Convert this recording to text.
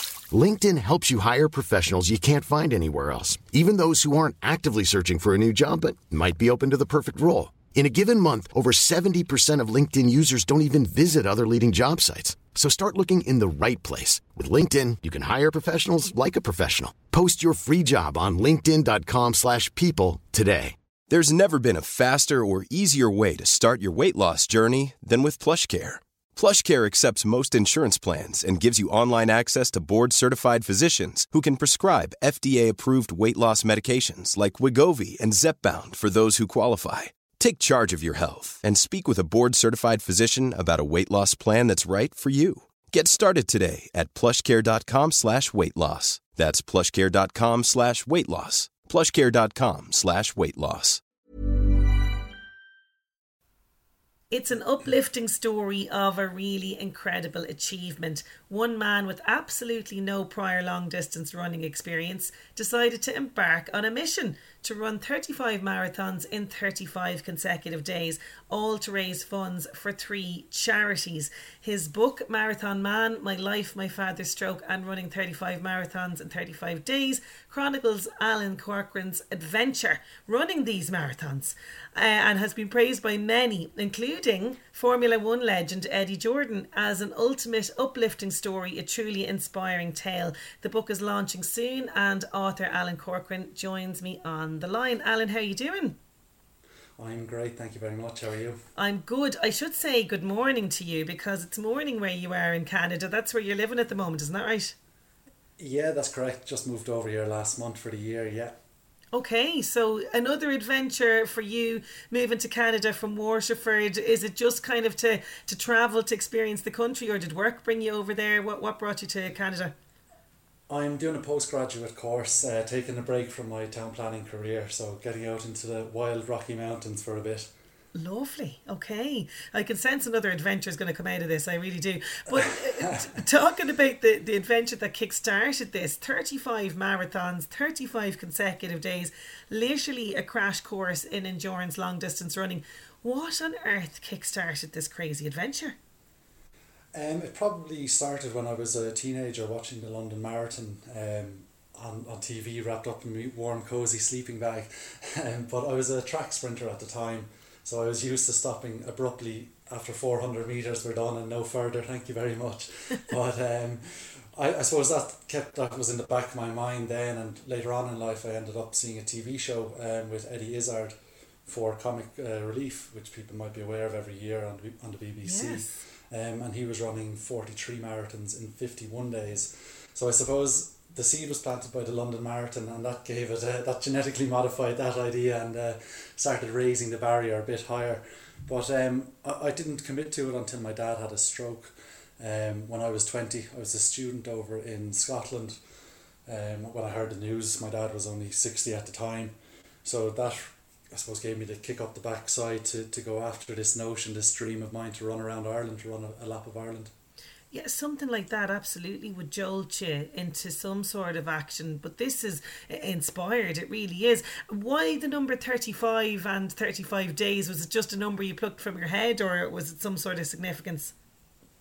LinkedIn helps you hire professionals you can't find anywhere else, even those who aren't actively searching for a new job but might be open to the perfect role. In a given month, over 70% of LinkedIn users don't even visit other leading job sites. So start looking in the right place. With LinkedIn, you can hire professionals like a professional. Post your free job on linkedin.com slash people today. There's never been a faster or easier way to start your weight loss journey than with PlushCare. PlushCare accepts most insurance plans and gives you online access to board-certified physicians who can prescribe FDA-approved weight loss medications like Wegovy and Zepbound for those who qualify. Take charge of your health and speak with a board-certified physician about a weight loss plan that's right for you. Get started today at plushcare.com slash weight loss. That's plushcare.com slash weight loss. plushcare.com slash weight loss. It's an uplifting story of a really incredible achievement. One man with absolutely no prior long distance running experience decided to embark on a mission to run 35 marathons in 35 consecutive days, all to raise funds for three charities. His book, Marathon Man My Life, My Father's Stroke, and Running 35 Marathons in 35 Days, chronicles Alan Corcoran's adventure running these marathons uh, and has been praised by many, including Formula One legend Eddie Jordan, as an ultimate uplifting story, a truly inspiring tale. The book is launching soon, and author Alan Corcoran joins me on the line. Alan, how are you doing? I'm great, thank you very much. How are you? I'm good. I should say good morning to you because it's morning where you are in Canada. That's where you're living at the moment, isn't that right? Yeah, that's correct. Just moved over here last month for the year, yeah. Okay, so another adventure for you moving to Canada from Waterford. Is it just kind of to, to travel to experience the country, or did work bring you over there? What what brought you to Canada? I'm doing a postgraduate course, uh, taking a break from my town planning career, so getting out into the wild Rocky Mountains for a bit. Lovely. Okay. I can sense another adventure is going to come out of this. I really do. But uh, talking about the, the adventure that kick-started this 35 marathons, 35 consecutive days, literally a crash course in endurance long distance running. What on earth kick-started this crazy adventure? Um, it probably started when I was a teenager watching the London Marathon um, on, on TV, wrapped up in my warm, cosy sleeping bag. Um, but I was a track sprinter at the time, so I was used to stopping abruptly after 400 metres we're done and no further, thank you very much. but um, I, I suppose that kept that was in the back of my mind then, and later on in life, I ended up seeing a TV show um, with Eddie Izzard for Comic uh, Relief, which people might be aware of every year on, on the BBC. Yes. Um, and he was running 43 marathons in 51 days. So I suppose the seed was planted by the London Marathon, and that gave it a, that genetically modified that idea and uh, started raising the barrier a bit higher. But um, I, I didn't commit to it until my dad had a stroke. Um, when I was 20, I was a student over in Scotland. Um, when I heard the news, my dad was only 60 at the time. So that, I suppose, gave me the kick up the backside to, to go after this notion, this dream of mine to run around Ireland, to run a, a lap of Ireland. Yeah, something like that absolutely would jolt you into some sort of action. But this is inspired, it really is. Why the number 35 and 35 days? Was it just a number you plucked from your head or was it some sort of significance?